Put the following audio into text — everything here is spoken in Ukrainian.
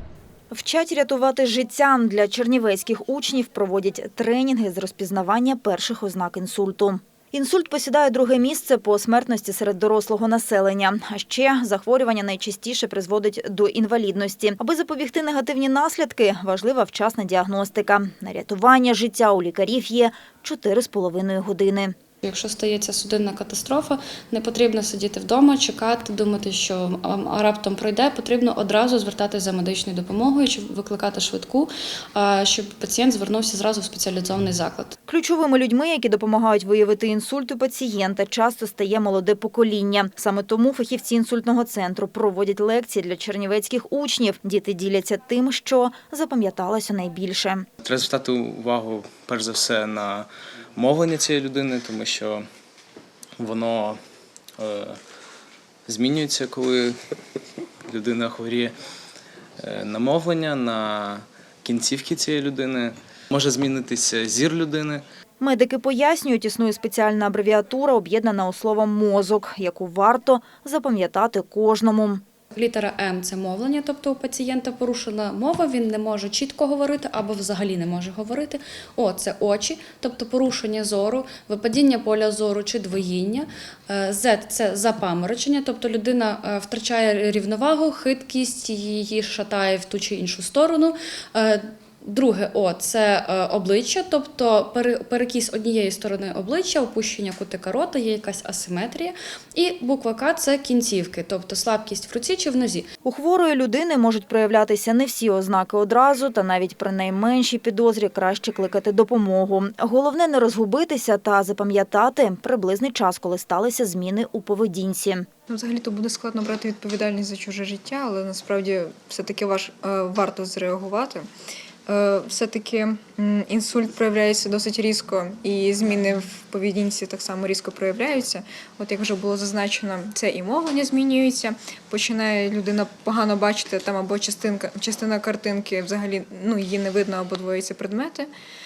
Вчать рятувати життя для чернівецьких учнів проводять тренінги з розпізнавання перших ознак інсульту. Інсульт посідає друге місце по смертності серед дорослого населення. А ще захворювання найчастіше призводить до інвалідності. Аби запобігти негативні наслідки, важлива вчасна діагностика. На рятування життя у лікарів є 4,5 години. Якщо стається судинна катастрофа, не потрібно сидіти вдома, чекати, думати, що а, раптом пройде. Потрібно одразу звертатися за медичною допомогою, чи викликати швидку, а, щоб пацієнт звернувся зразу в спеціалізований заклад. Ключовими людьми, які допомагають виявити інсульт у пацієнта, часто стає молоде покоління. Саме тому фахівці інсультного центру проводять лекції для чернівецьких учнів. Діти діляться тим, що запам'яталося найбільше. Треба звертати увагу перш за все на мовлення цієї людини, тому що воно е, змінюється, коли людина хворіє Е, на мовлення, на кінцівки цієї людини. Може змінитися зір людини. Медики пояснюють, існує спеціальна абревіатура, об'єднана у слово мозок, яку варто запам'ятати кожному. Літера М це мовлення, тобто у пацієнта порушена мова, він не може чітко говорити або взагалі не може говорити. О, це очі, тобто порушення зору, випадіння поля зору чи двоїння. Е, З це запаморочення, тобто людина е, втрачає рівновагу, хиткість, її шатає в ту чи іншу сторону. Друге О це е, обличчя, тобто перекіс однієї сторони обличчя, опущення кутика рота, є якась асиметрія. І буква К це кінцівки, тобто слабкість в руці чи в нозі. У хворої людини можуть проявлятися не всі ознаки одразу, та навіть при найменшій підозрі краще кликати допомогу. Головне не розгубитися та запам'ятати приблизний час, коли сталися зміни у поведінці. Ну, взагалі-то буде складно брати відповідальність за чуже життя, але насправді все-таки ваш, е, варто зреагувати. Е, Все-таки інсульт проявляється досить різко, і зміни в поведінці так само різко проявляються. От як вже було зазначено, це і мовлення змінюється. Починає людина погано бачити там або частинка, частина картинки взагалі ну, її не видно або двоїться предмети.